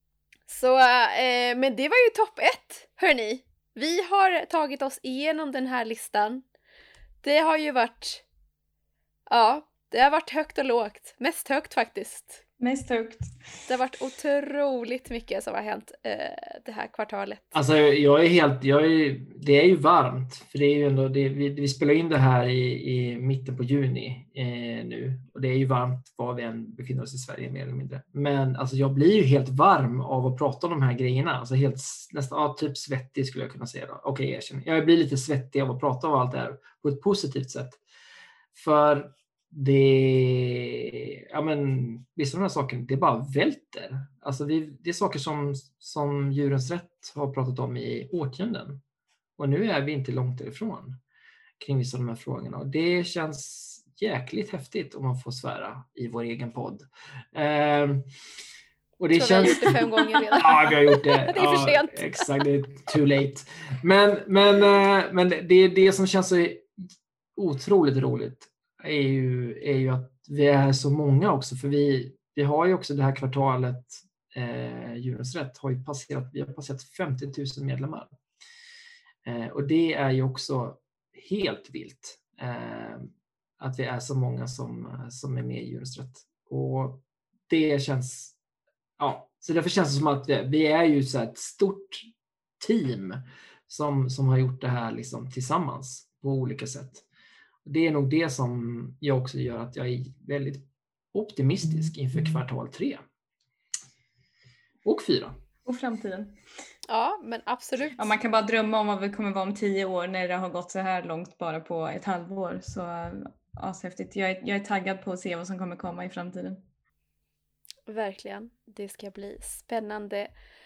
Så, eh, men det var ju topp ett, hörni. Vi har tagit oss igenom den här listan. Det har ju varit, ja, det har varit högt och lågt. Mest högt faktiskt. Mest högt. Det har varit otroligt mycket som har hänt eh, det här kvartalet. Alltså jag är helt, jag är, det är ju varmt för det är ju ändå, det, vi, vi spelar in det här i, i mitten på juni eh, nu och det är ju varmt var vi än befinner oss i Sverige mer eller mindre. Men alltså jag blir ju helt varm av att prata om de här grejerna, alltså helt nästan, ja, typ svettig skulle jag kunna säga då. Okej, okay, jag jag blir lite svettig av att prata om allt det här på ett positivt sätt. För det, ja men vissa av de här sakerna, det bara välter. Alltså det, det är saker som, som Djurens Rätt har pratat om i årtionden. Och nu är vi inte långt ifrån kring vissa av de här frågorna. Och det känns jäkligt häftigt om man får svära i vår egen podd. Eh, och det Jag känns... vi har gjort det fem gånger redan. ja, vi har gjort det. det är för sent. exakt, det är too late. Men, men, eh, men det är det som känns så otroligt roligt är ju, är ju att vi är så många också, för vi, vi har ju också det här kvartalet, eh, Djurens Rätt, har ju passerat, vi har passerat 50 000 medlemmar. Eh, och det är ju också helt vilt eh, att vi är så många som, som är med i Djurens Rätt. Och det känns, ja, så därför känns det som att vi, vi är ju så ett stort team som, som har gjort det här liksom tillsammans på olika sätt det är nog det som jag också gör att jag är väldigt optimistisk inför kvartal tre. Och fyra. Och framtiden. Ja, men absolut. Ja, man kan bara drömma om vad vi kommer vara om tio år när det har gått så här långt bara på ett halvår. Så ashäftigt. Jag är, jag är taggad på att se vad som kommer komma i framtiden. Verkligen. Det ska bli spännande